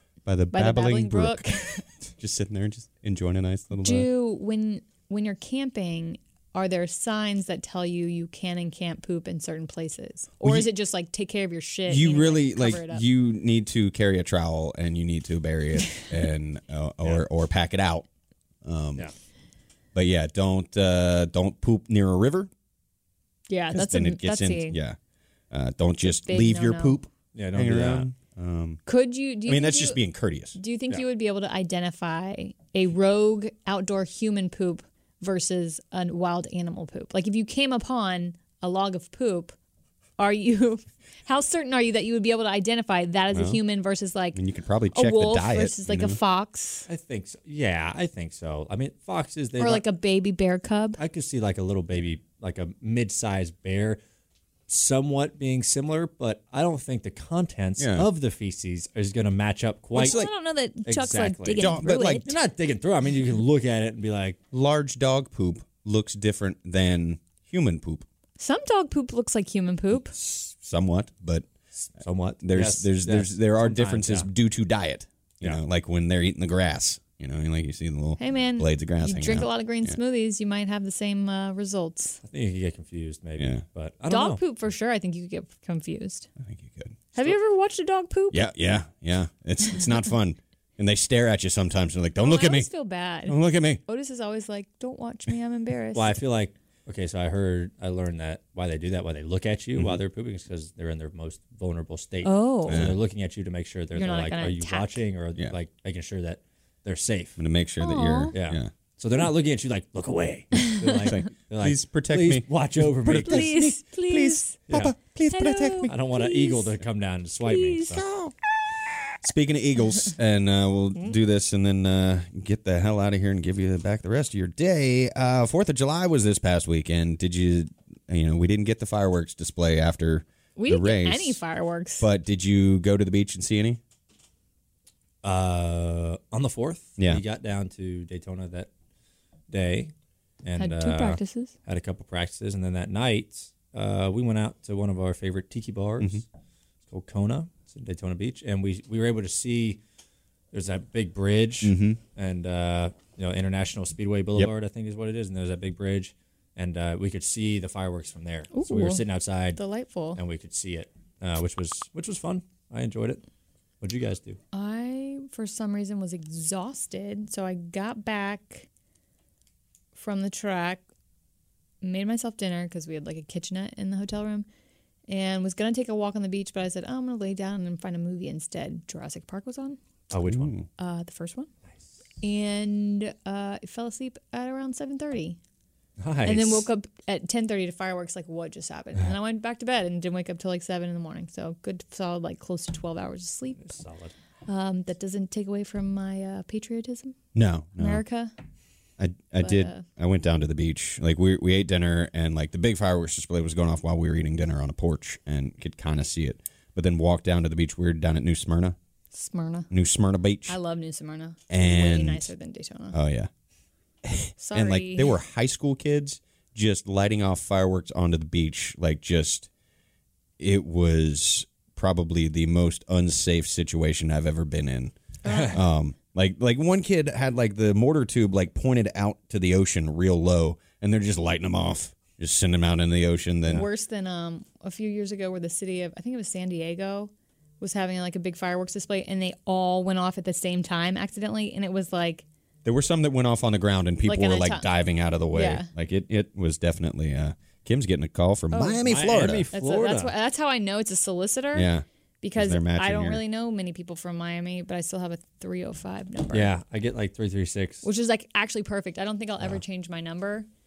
by the By the babbling, babbling brook. just sitting there and just enjoying a nice little. uh, Do when when you're camping, are there signs that tell you you can and can't poop in certain places, or Well, you- is it just like take care of your shit? you and, really cover like it up? you need to carry a trowel and you need to bury it and uh, or or pack it out. Um, Yeah. But yeah, don't uh, don't poop near a river. Yeah, 'cause that's then a, it gets that's in. a- Yeah, uh, don't just big leave your no-no. poop Yeah, don't hanging do that. around. Um, Could you? I Do mean, you think that's you, just being courteous. Do you think you would be able to identify a rogue outdoor human poop versus a wild animal poop? Like if you came upon a log of poop, are you? How certain are you that you would be able to identify that as a human versus like And you could probably a check the wolf diet. versus like you a know? fox I think so. Yeah, I think so. I mean, foxes they or don't- like a baby bear cub? I could see like a little baby, like a mid-sized bear, somewhat being similar, but I don't think the contents Yeah. of the feces is going to match up quite. it's like I don't know that Chuck's Exactly. like digging Don't- but, through like, it. you're not digging through. I mean, you can look at it and be like, large dog poop looks different than human poop, Some dog poop looks like human poop. somewhat, but somewhat. there's Yes, there's yes, there's there are sometimes, differences yeah. due to diet. You Yeah. know, like when they're eating the grass. You know, and like you see the little Hey man, blades of grass. You hanging drink out. a lot of green smoothies, you might have the same uh, results. I think you can get confused, maybe. Yeah. But I don't Dog know. poop for sure. I think you could get confused. I think you could. Have you ever watched a dog poop? Yeah, yeah, yeah. It's it's not fun, and they stare at you sometimes. And they're like, "Don't look I at me! always feel bad. Don't look at me!" Otis is always like, "Don't watch me. I'm embarrassed." Well, I feel like okay. So I heard, I learned that why they do that, why they look at you Mm-hmm. while they're pooping, is because they're in their most vulnerable state. Oh. so they're looking at you to make sure they're, You're they're not like, gonna are you attack. watching, or Yeah. like making sure that they're safe. I'm gonna make sure that you're. Yeah. yeah. So they're not looking at you like, look away. They're like, like, they're like, "Please protect please me. Watch over me. please, please, Yeah. please Hello. protect me. I don't want an Please. eagle to come down and swipe Please. me. So. Speaking of eagles, and uh, we'll Mm-hmm. do this, and then uh, get the hell out of here and give you back the rest of your day. Uh, Fourth of July was this past weekend. Did you? You know, we didn't get the fireworks display after we the didn't race. get any fireworks. But did you go to the beach and see any? Uh, on the fourth, Yeah. we got down to Daytona that day, and Had two uh, practices. had a couple practices, and then that night, uh, we went out to one of our favorite tiki bars. It's called Kona. It's in Daytona Beach, and we we were able to see. There's that big bridge, and uh, you know International Speedway Boulevard, I think is what it is, and there's that big bridge, and uh, we could see the fireworks from there. So we were Ooh. sitting outside, Delightful. and we could see it, uh, which was which was fun. I enjoyed it. What'd you guys do? I, for some reason, was exhausted. So I got back from the track, made myself dinner because we had like a kitchenette in the hotel room, and was going to take a walk on the beach. But I said, oh, I'm going to lay down and find a movie instead. Jurassic Park was on, Oh, which one? uh, the first one. And uh, I fell asleep at around 7.30 Nice. and then woke up at 10.30 to fireworks like what just happened and i went back to bed and didn't wake up till like 7 in the morning so good solid like close to 12 hours of sleep Solid. um, that doesn't take away from my uh, patriotism, No, no. America. I, I did. uh, I went down to the beach. Like we we ate dinner, and like the big fireworks display was going off while we were eating dinner on a porch, and could kind of see it. But then walked down to the beach. We were down at New Smyrna, Smyrna. New Smyrna Beach. I love New Smyrna. Way And- nicer than Daytona. oh yeah, Sorry. and like they were high school kids just lighting off fireworks onto the beach. Like just, it was probably the most unsafe situation I've ever been in. um, like like one kid had like the mortar tube like pointed out to the ocean real low, and they're just lighting them off, just send them out in the ocean. Then worse than um a few years ago where the city of I think it was San Diego was having like a big fireworks display and they all went off at the same time accidentally and it was like there were some that went off on the ground, and people Like an were like atta- diving out of the way. Yeah. Oh, Like it it was definitely. Uh, Kim's getting a call from Miami, Florida. Miami, that's Florida. that's what, that's how I know it's a solicitor. yeah. Because they're matching I don't here. really know many people from Miami, but I still have a 305 number. yeah, I get like three three six. Which is like actually perfect. I don't think I'll ever change my number.